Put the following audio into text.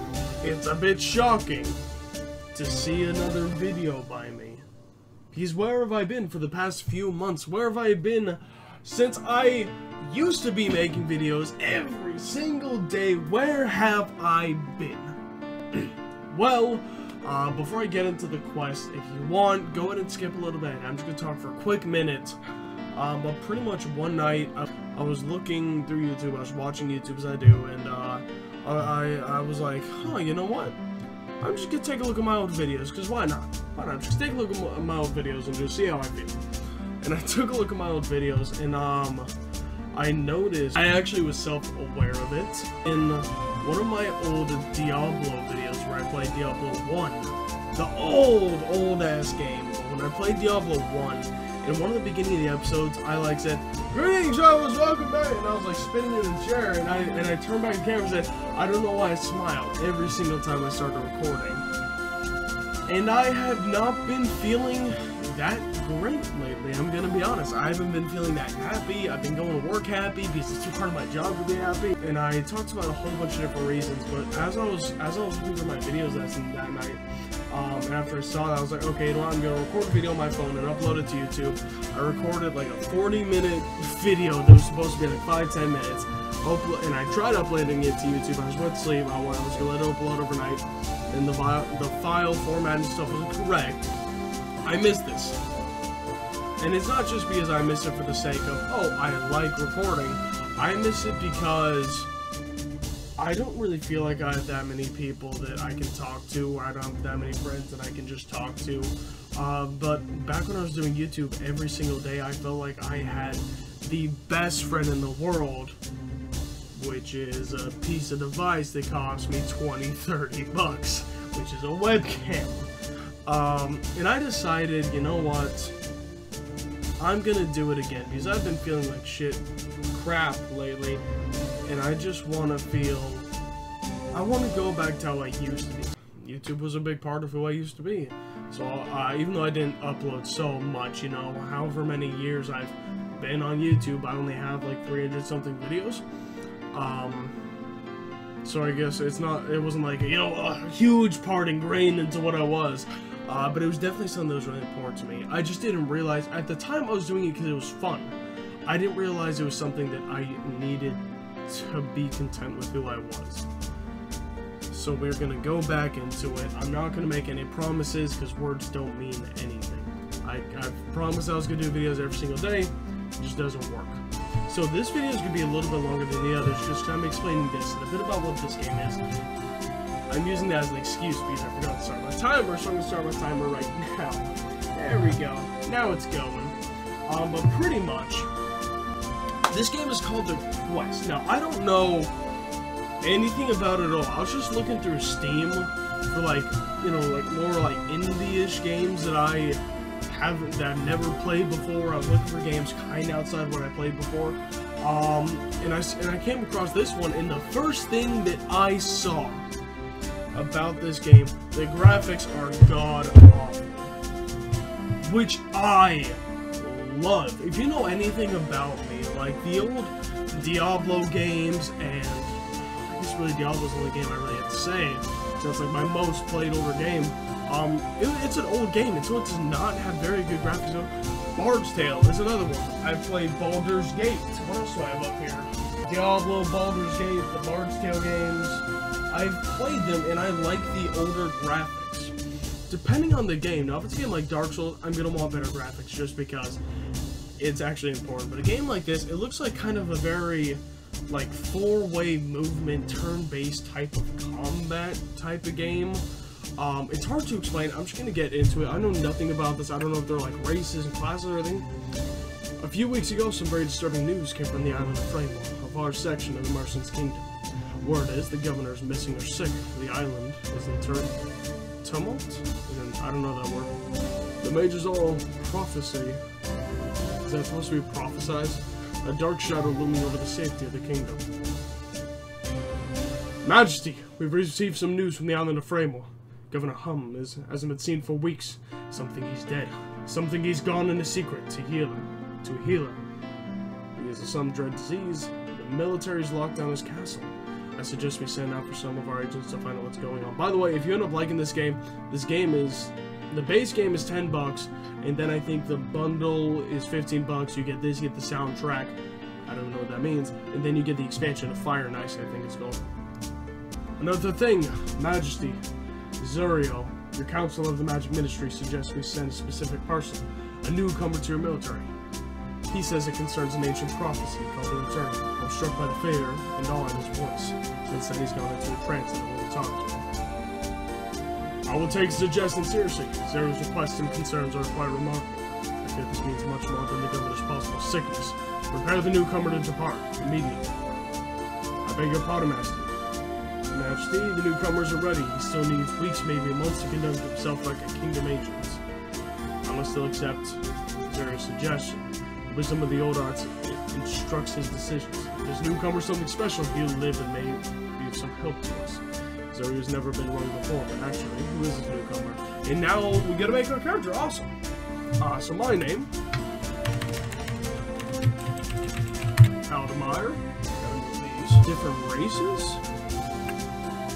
it's a bit shocking to see another video by me. Because where have I been for the past few months? Where have I been since I used to be making videos every single day? Where have I been? well, uh, before I get into the quest, if you want, go ahead and skip a little bit. I'm just going to talk for a quick minute um, but pretty much one night, I, I, was looking through YouTube, I was watching YouTube as I do, and uh, I, I was like, huh, you know what? I'm just gonna take a look at my old videos, because why not? Why not? Just take a look at my old videos and just see how I feel. And I took a look at my old videos, and um, I noticed, I actually was self-aware of it, in one of my old Diablo videos where I played Diablo 1, the old, old-ass game, when I played Diablo 1, in one of the beginning of the episodes, I like said, "Greetings, was welcome back," and I was like spinning in the chair, and I and I turned back the camera and said, "I don't know why I smile every single time I start recording." And I have not been feeling that great lately. I'm gonna be honest. I haven't been feeling that happy. I've been going to work happy because it's too part of my job to be happy. And I talked about a whole bunch of different reasons. But as I was as I was looking through my videos that night, um, and after I saw that, I was like, okay, you know what? I'm gonna record a video on my phone and upload it to YouTube. I recorded like a 40 minute video that was supposed to be like 5 10 minutes. And I tried uploading it to YouTube. I was went to sleep. I was gonna let it upload overnight, and the, the file format and stuff was correct. I missed this. And it's not just because I miss it for the sake of, oh, I like recording. I miss it because I don't really feel like I have that many people that I can talk to, or I don't have that many friends that I can just talk to. Uh, but back when I was doing YouTube every single day, I felt like I had the best friend in the world, which is a piece of device that cost me 20, 30 bucks, which is a webcam. Um, and I decided, you know what? I'm gonna do it again because I've been feeling like shit crap lately and I just want to feel. I want to go back to how I used to be. YouTube was a big part of who I used to be. So uh, even though I didn't upload so much, you know, however many years I've been on YouTube, I only have like 300 something videos. Um, so I guess it's not, it wasn't like, you know, a huge part ingrained into what I was. Uh, but it was definitely something that was really important to me. I just didn't realize, at the time I was doing it because it was fun. I didn't realize it was something that I needed to be content with who I was. So we're gonna go back into it. I'm not gonna make any promises because words don't mean anything. I, I've promised I was gonna do videos every single day. It just doesn't work. So this video is gonna be a little bit longer than the others, just I'm explaining this and a bit about what this game is. I'm using that as an excuse because I forgot to start my timer, so I'm gonna start my timer right now. There we go. Now it's going. Um, but pretty much, this game is called The Quest. Now, I don't know anything about it at all. I was just looking through Steam for like, you know, like more like indie-ish games that I haven't, that I've never played before. I was looking for games kind of outside what I played before. Um, and I, and I came across this one, and the first thing that I saw about this game, the graphics are god-awful. Which I love. If you know anything about me, like the old Diablo games, and really Diablo's the only game I really have to say, so it's like my most played older game. Um, it, it's an old game, and so it does not have very good graphics. Bard's Tale is another one. I've played Baldur's Gate. What else do I have up here? Diablo, Baldur's Gate, the Bard's Tale games. I've played them, and I like the older graphics depending on the game. Now, if it's a game like Dark Souls, I'm gonna want better graphics just because it's actually important. But a game like this, it looks like kind of a very like four-way movement, turn-based type of combat type of game. Um, it's hard to explain. I'm just gonna get into it. I know nothing about this. I don't know if they're like races and classes or anything. A few weeks ago, some very disturbing news came from the island of Fraymore, a large section of the Merchant's Kingdom. Word is the governor is missing or sick. The island is in tumult? I don't know that word. The mages all prophecy is that supposed to be prophesize? A dark shadow looming over the safety of the kingdom. Majesty, we've received some news from the island of Fraymore. Governor Hum is, hasn't been seen for weeks. Something he's dead. Something he's gone in a secret to heal him. To heal him. has some dread disease. The military's locked down his castle. I suggest we send out for some of our agents to find out what's going on. By the way, if you end up liking this game, this game is the base game is 10 bucks, and then I think the bundle is 15 bucks. You get this, you get the soundtrack. I don't know what that means, and then you get the expansion of Fire and Ice. I think it's called. Another thing, Majesty, Zurio, your Council of the Magic Ministry suggests we send a specific person, a newcomer to your military. He says it concerns an ancient prophecy called the Return. I'm struck by the fear and awe in his voice. Since then, he's gone into a trance and only talks to me. I will take suggestion seriously. Zero's requests and concerns are quite remarkable. I fear this means much more than the governor's possible sickness. Prepare the newcomer to depart immediately. I beg your pardon, Master. Majesty, the newcomers are ready. He still needs weeks, maybe months to conduct himself like a kingdom agent. I must still accept Zero's suggestion. The wisdom of the old arts instructs his decisions. If this newcomer is something special, he'll live and may be of some help to us. Zuri has never been one before, but actually, who is this newcomer? And now we gotta make our character awesome. Uh, so my name, Aldemeyer. Different races.